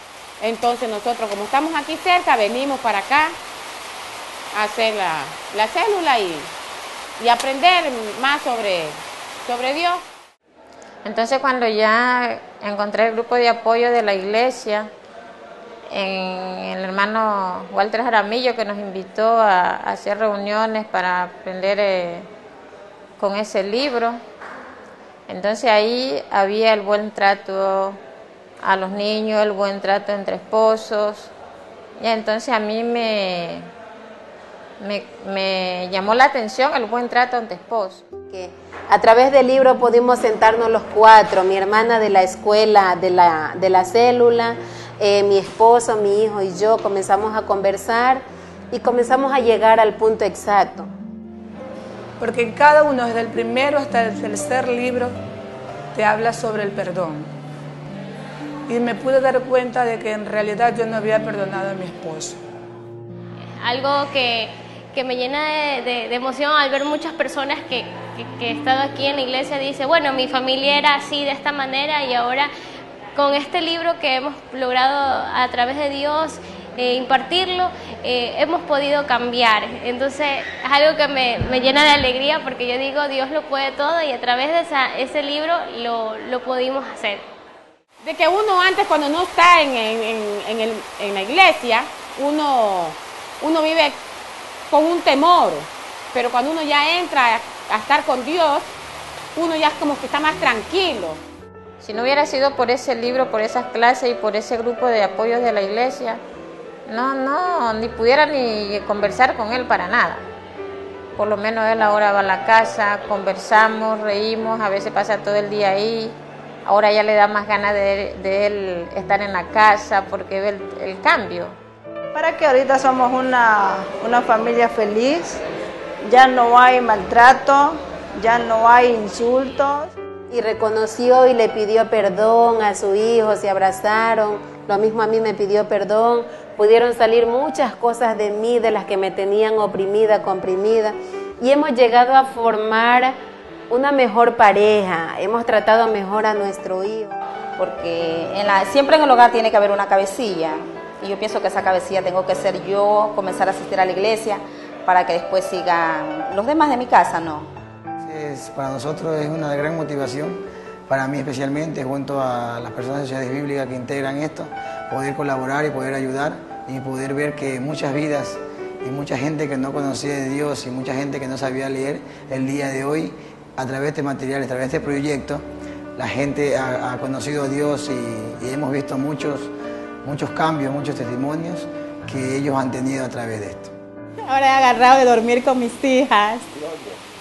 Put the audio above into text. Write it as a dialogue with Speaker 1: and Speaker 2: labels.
Speaker 1: entonces nosotros como estamos aquí cerca, venimos para acá hacer la, célula y, y, aprender más sobre, sobre Dios.
Speaker 2: Entonces cuando ya encontré el grupo de apoyo de la iglesia, en el hermano Walter Jaramillo que nos invitó a, hacer reuniones para aprender eh, con ese libro. Entonces ahí había el buen trato a los niños, el buen trato entre esposos. Y entonces a mí me, me, llamó la atención el buen trato ante esposo.
Speaker 3: Que a través del libro pudimos sentarnos los cuatro, mi hermana de la escuela, de la, de la célula, eh, mi esposo, mi hijo y yo comenzamos a conversar y comenzamos a llegar al punto exacto.
Speaker 4: Porque en cada uno, desde el primero hasta el tercer libro, te habla sobre el perdón. Y me pude dar cuenta de que en realidad yo no había perdonado a mi esposo.
Speaker 5: Algo que, que me llena de, de- emoción al ver muchas personas que, que, que he estado aquí en la iglesia, dice, bueno, mi familia era así, de esta manera, y ahora con este libro que hemos logrado a través de Dios eh, impartirlo, eh, hemos podido cambiar. Entonces es algo que me, me llena de alegría porque yo digo, Dios lo puede todo y a través de ese libro lo, lo pudimos hacer.
Speaker 1: De que uno antes cuando no está en- en- en el- en la iglesia, uno, uno vive con un temor, pero cuando uno ya entra a, estar con Dios, uno ya es como que está más tranquilo.
Speaker 2: Si no hubiera sido por ese libro, por esas clases y por ese grupo de apoyos de la iglesia, no, no, ni pudiera ni conversar con él para nada. Por lo menos él ahora va a la casa, conversamos, reímos, a veces pasa todo el día ahí. Ahora ya le da más ganas de, él estar en la casa porque ve el cambio.
Speaker 6: Para que ahorita somos una, una familia feliz, ya no hay maltrato, ya no hay insultos.
Speaker 3: Y reconoció y le pidió perdón a su hijo, se abrazaron, lo mismo a mí me pidió perdón. Pudieron salir muchas cosas de mí, de las que me tenían oprimida, comprimida. Y hemos llegado a formar una mejor pareja, hemos tratado mejor a nuestro hijo.
Speaker 7: porque siempre en el hogar tiene que haber una cabecilla y yo pienso que esa cabecilla tengo que ser yo, comenzar a asistir a la iglesia para que después sigan los demás de mi casa, ¿no?
Speaker 8: Para nosotros es una gran motivación, para mí especialmente, junto a las personas de Sociedades Bíblicas que integran esto, poder colaborar y poder ayudar y poder ver que muchas vidas y mucha gente que no conocía de Dios y mucha gente que no sabía leer, el día de hoy, a través de este material, a través de este proyecto, la gente ha, conocido a Dios y hemos visto muchos, muchos cambios, muchos testimonios que ellos han tenido a través de esto.
Speaker 9: Ahora he agarrado de dormir con mis hijas.